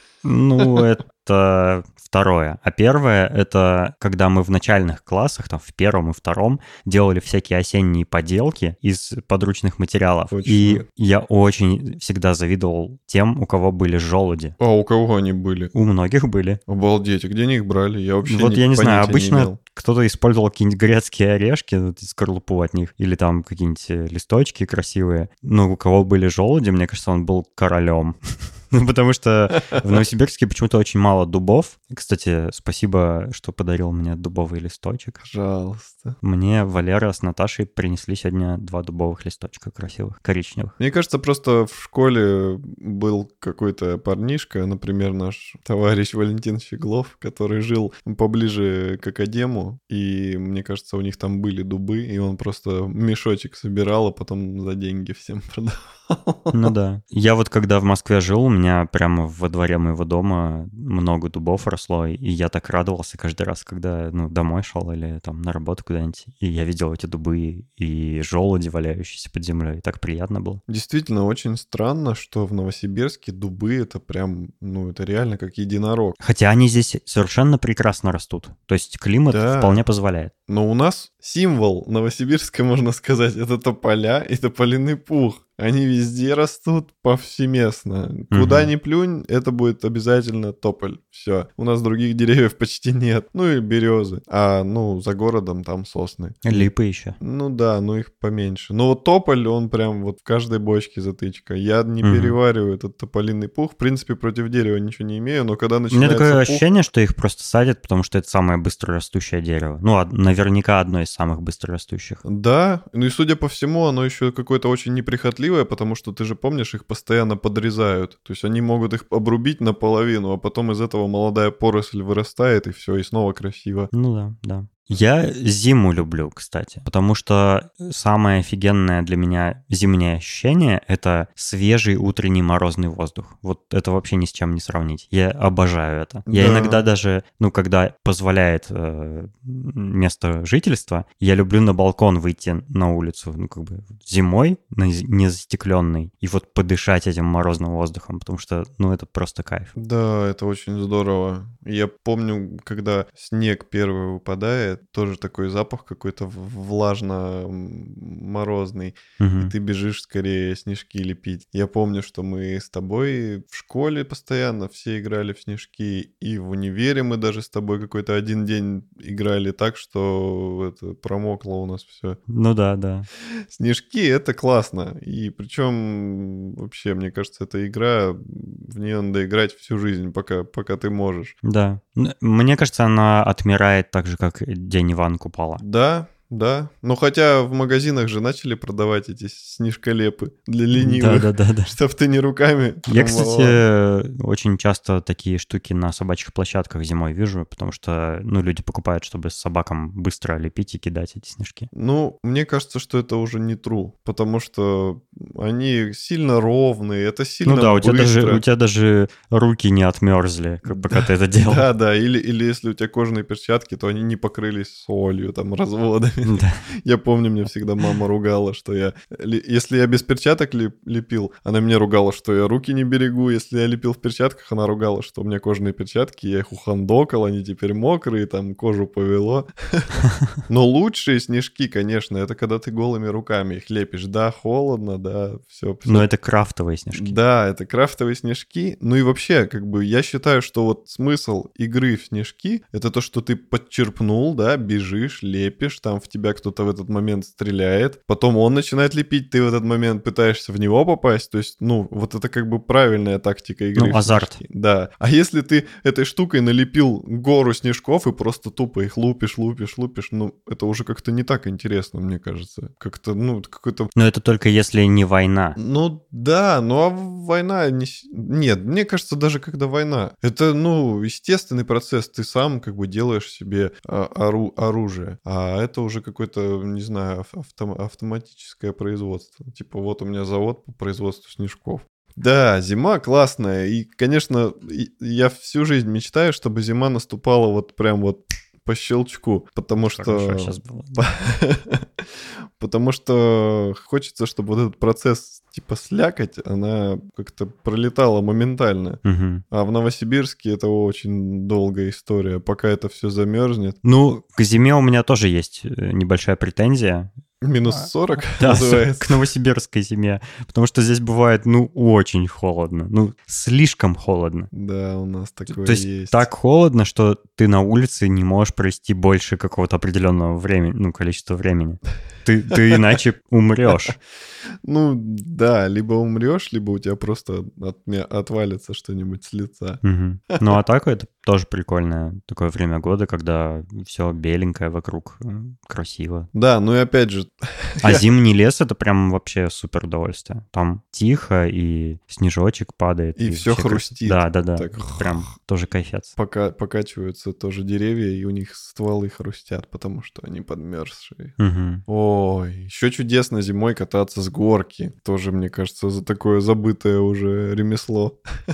Ну, это второе. А первое — это когда мы в начальных классах, там, в первом и втором, делали всякие осенние поделки из подручных материалов. Точно. И я очень всегда завидовал тем, у кого были желуди. А у кого они были? У многих были. Обалдеть, а где они их брали? Я вообще Вот не, я не знаю, обычно кто-то использовал какие-нибудь грецкие орешки, вот, скорлупу от них, или там какие-нибудь э, листочки красивые. Но у кого были желуди, мне кажется, он был королем. Ну, потому что в Новосибирске почему-то очень мало дубов. Кстати, спасибо, что подарил мне дубовый листочек. Пожалуйста. Мне Валера с Наташей принесли сегодня два дубовых листочка красивых, коричневых. Мне кажется, просто в школе был какой-то парнишка, например, наш товарищ Валентин Щеглов, который жил поближе к Академу, и мне кажется, у них там были дубы, и он просто мешочек собирал, а потом за деньги всем продавал. Ну да. Я вот когда в Москве жил, у меня прямо во дворе моего дома много дубов росло, и я так радовался каждый раз, когда ну, домой шел или там на работу куда-нибудь, и я видел эти дубы и желуди, валяющиеся под землей, и так приятно было. Действительно, очень странно, что в Новосибирске дубы это прям, ну, это реально как единорог. Хотя они здесь совершенно прекрасно растут. То есть климат Да. вполне позволяет. Но у нас символ Новосибирска, можно сказать, это тополя и тополиный пух. Они везде растут повсеместно. Куда ни плюнь, это будет обязательно тополь. Все. У нас других деревьев почти нет. Ну и березы. А, ну, за городом там сосны. Липы еще. Ну да, ну их поменьше. Но вот тополь, он прям вот в каждой бочке затычка. Я не перевариваю этот тополиный пух. В принципе, против дерева ничего не имею, но когда У меня начинается такое пух- ощущение, что их просто садят, потому что это самое быстрорастущее дерево. Ну, наверняка одно из самых быстрорастущих. Да, ну и судя по всему, оно еще какое-то очень неприхотливое, потому что ты же помнишь, их постоянно подрезают. То есть они могут их обрубить наполовину, а потом из этого молодая поросль вырастает, и все, и снова красиво. Ну да, да. Я зиму люблю, кстати, потому что самое офигенное для меня зимнее ощущение — это свежий утренний морозный воздух. Вот это вообще ни с чем не сравнить. Я обожаю это. Я Да. иногда даже, ну, когда позволяет э, место жительства, я люблю на балкон выйти на улицу, ну, как бы зимой, на з- незастекленный, и вот подышать этим морозным воздухом, потому что, ну, это просто кайф. Да, это очень здорово. Я помню, когда снег первый выпадает, тоже такой запах какой-то влажно-морозный. Мгм. и ты бежишь скорее снежки лепить. Я помню, что мы с тобой в школе постоянно все играли в снежки, и в универе мы даже с тобой какой-то один день играли так, что это промокло у нас все. Ну да, да. Снежки — это классно, и причем вообще, мне кажется, эта игра, в нее надо играть всю жизнь, пока, пока ты можешь. Да. Мне кажется, она отмирает так же, как День Ивана Купала. Да, да. Но хотя в магазинах же начали продавать эти снежколепы для ленивых. Да, да, да, да. Чтоб ты не руками. Я, кстати, очень часто такие штуки на собачьих площадках зимой вижу, потому что, ну, люди покупают, чтобы с собакам быстро лепить и кидать эти снежки. Ну, мне кажется, что это уже не true, потому что они сильно ровные, это сильно ну да, у тебя, даже, у тебя даже руки не отмерзли, пока ты это делал. Да, да, или, или если у тебя кожаные перчатки, то они не покрылись солью, там, разводами. Я помню, мне всегда мама ругала, что я... ли- Если я без перчаток леп- лепил, она мне ругала, что я руки не берегу. Если я лепил в перчатках, она ругала, что у меня кожаные перчатки, я их ухандокал, они теперь мокрые, там кожу повело. Но лучшие снежки, конечно, это когда ты голыми руками их лепишь. Да, холодно, да, все. Но это крафтовые снежки. Да, это крафтовые снежки. Ну и вообще, как бы, я считаю, что вот смысл игры в снежки — это то, что ты подчерпнул, да, бежишь, лепишь, там в тебя кто-то в этот момент стреляет, потом он начинает лепить, ты в этот момент пытаешься в него попасть, то есть, ну, вот это как бы правильная тактика игры. Ну, азарт. Да. А если ты этой штукой налепил гору снежков и просто тупо их лупишь, лупишь, лупишь, ну, это уже как-то не так интересно, мне кажется. Как-то, ну, какой-то Но это только если не война. ну да, ну а война не... Нет, мне кажется, даже когда война, это, ну, естественный процесс. Ты сам как бы делаешь себе а, ору- оружие. А это уже какое-то, не знаю, ав- автом- автоматическое производство. Типа вот у меня завод по производству снежков. Да, зима классная. И, конечно, я всю жизнь мечтаю, чтобы зима наступала вот прям вот по щелчку. Потому что... Хорошо сейчас было. Потому что хочется, чтобы вот этот процесс типа слякоть, она как-то пролетала моментально. Мгм. А в Новосибирске это очень долгая история, пока это все замерзнет. Ну, к зиме у меня тоже есть э, небольшая претензия. Минус А, 40 Да, называется. к новосибирской зиме. Потому что здесь бывает, ну, очень холодно. Ну, слишком холодно. Да, у нас такое То есть, есть. так холодно, что ты на улице не можешь провести больше какого-то определенного времени, ну, количества времени. Ты, ты иначе умрешь. Ну, да, либо умрешь, либо у тебя просто отме- отвалится что-нибудь с лица. Мгм. Ну, а так это тоже прикольное такое время года, когда все беленькое вокруг, э, красиво. Да, ну и опять же, А зимний лес — это прям вообще супер удовольствие. Там тихо, и снежочек падает. И вообще крас- хрустит. Да, да, да. Так. Прям тоже кайфец. пока покачиваются тоже деревья, и у них стволы хрустят, потому что они подмерзшие. Мгм. О, Ой, еще чудесно зимой кататься с горки. Тоже, мне кажется, за такое забытое уже ремесло.